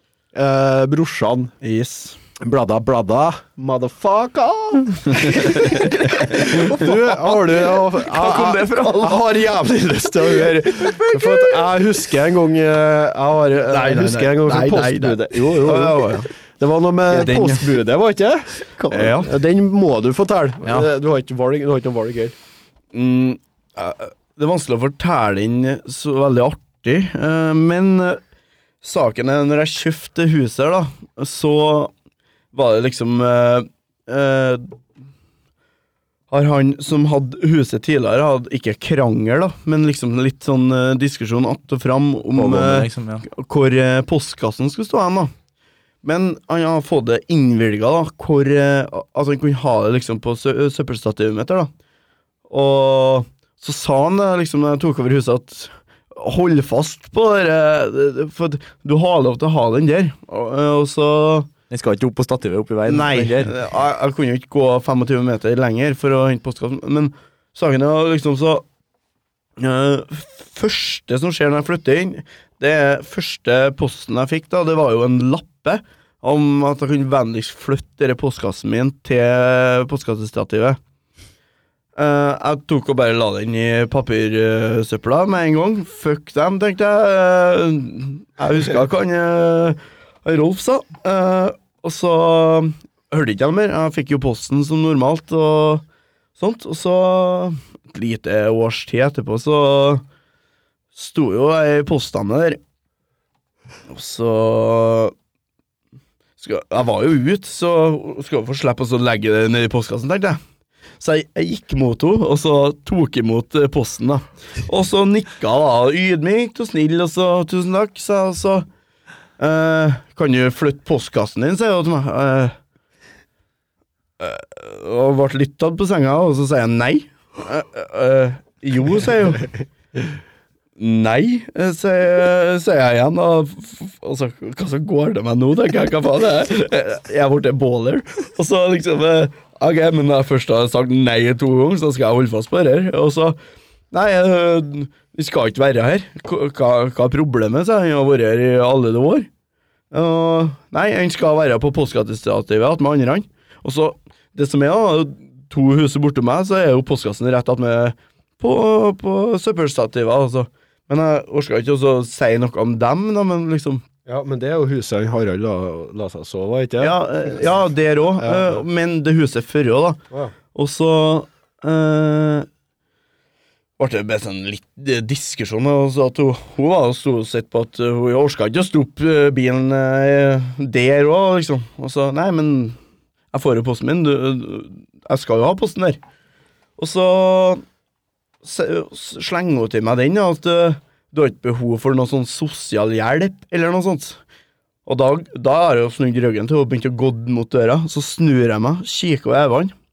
eh, brorsan Yes. Bladda, bladda, motherfucker! du, har du Hva kom det fra? Jeg har jævlig lyst til å høre For at jeg husker en gang eh, Jeg, har, jeg Nei, nei, nei. husker en gang fra Nei, nei, nei. postbudet Jo, jo, jo. Det var noe med den, ja. postbudet, var det ikke? Ja. Den må du fortelle. Eh, Du har ikke valg, du har ikke noe valg her. Mm, eh, det er vanskelig å fortelle inn så veldig artig, eh, men eh, saken er når jeg kjøpte huset her, da, så var det liksom eh, eh, Har han som hadde huset tidligere, hadde ikke krangel, da, men liksom litt sånn eh, diskusjon att og fram om eh, liksom, ja. hvor eh, postkassen skulle stå hen, da. Men han har fått det innvilga, da. Hvor eh, Altså, han kunne ha det liksom på sø søppelstativet mitt, der, da. Og så sa han det, liksom, da jeg tok over huset, at hold fast på det der, eh, for at du har lov til å ha den der. Og, eh, og så Jeg skal ikke opp på stativet opp i veien. Nei, jeg, jeg kunne jo ikke gå 25 meter lenger for å hente postkassen, men saken er liksom så eh, Første som skjer når jeg flytter inn, det er første posten jeg fikk, da, det var jo en lappe om at jeg kunne vennligst flytte denne postkassen min til postkassestativet. Eh, jeg tok og bare la den i papirsøpla med en gang. Fuck dem, tenkte jeg. Eh, jeg husker hva han eh, Rolf sa. Eh, og så hørte jeg ikke noe mer. Jeg fikk jo posten som normalt og sånt. Og så, et lite års tid etterpå, så sto jo jeg i postene der. Og så skal, Jeg var jo ute, så skal vi få slippe å så legge det ned i postkassen, tenkte jeg. Så jeg, jeg gikk mot henne, og så tok imot eh, posten. da Og så nikka hun ydmykt og snill, og så 'tusen takk', sa jeg, og så Eh, kan du flytte postkassen din, sier hun til meg. Eh, eh, og ble litt tatt på senga, og så sier jeg nei. Eh, eh, jo, sier hun. Nei, eh, sier sier jeg igjen. Og, f- f- og så, hva så går det meg nå, tenker jeg. Hva faen er det? Eh, Jeg er blitt baller. Og så liksom eh, Ok, men når jeg først har sagt nei to ganger, så skal jeg holde fast på det her. Og så Nei, eh, vi skal ikke være her. Hva, hva- hva er problemet? sa han. Han har vært her i alle de år. Og, nei, han skal være på postkassestativet att med andre han. Og så, det som er, da, to hus borte meg, så er jo postkassen rett attmed på, på søppelstativet. Altså. Men jeg orka ikke også å si noe om dem, da, men liksom Ja, men det er jo huset han Harald la, la seg sove, var ikke det? Ja, eh, ja der òg, eh, men det huset før òg, da. Å, ja. Og så eh, ble det bare sånn litt eh, diskusjon. Og så at hun, hun var jo stort sett på at eh, hun orka ikke å stoppe eh, bilen eh, der òg, liksom. Og så Nei, men jeg får jo posten min. Du, du- jeg skal jo ha posten der. Og så se- s- slenger hun til meg den, ja, at eh, du har ikke behov for noe sånn sosial hjelp, eller noe sånt. Og da, da har jeg jo snudd ryggen til og begynt å gå mot døra. Så snur jeg meg, kikker over øynene.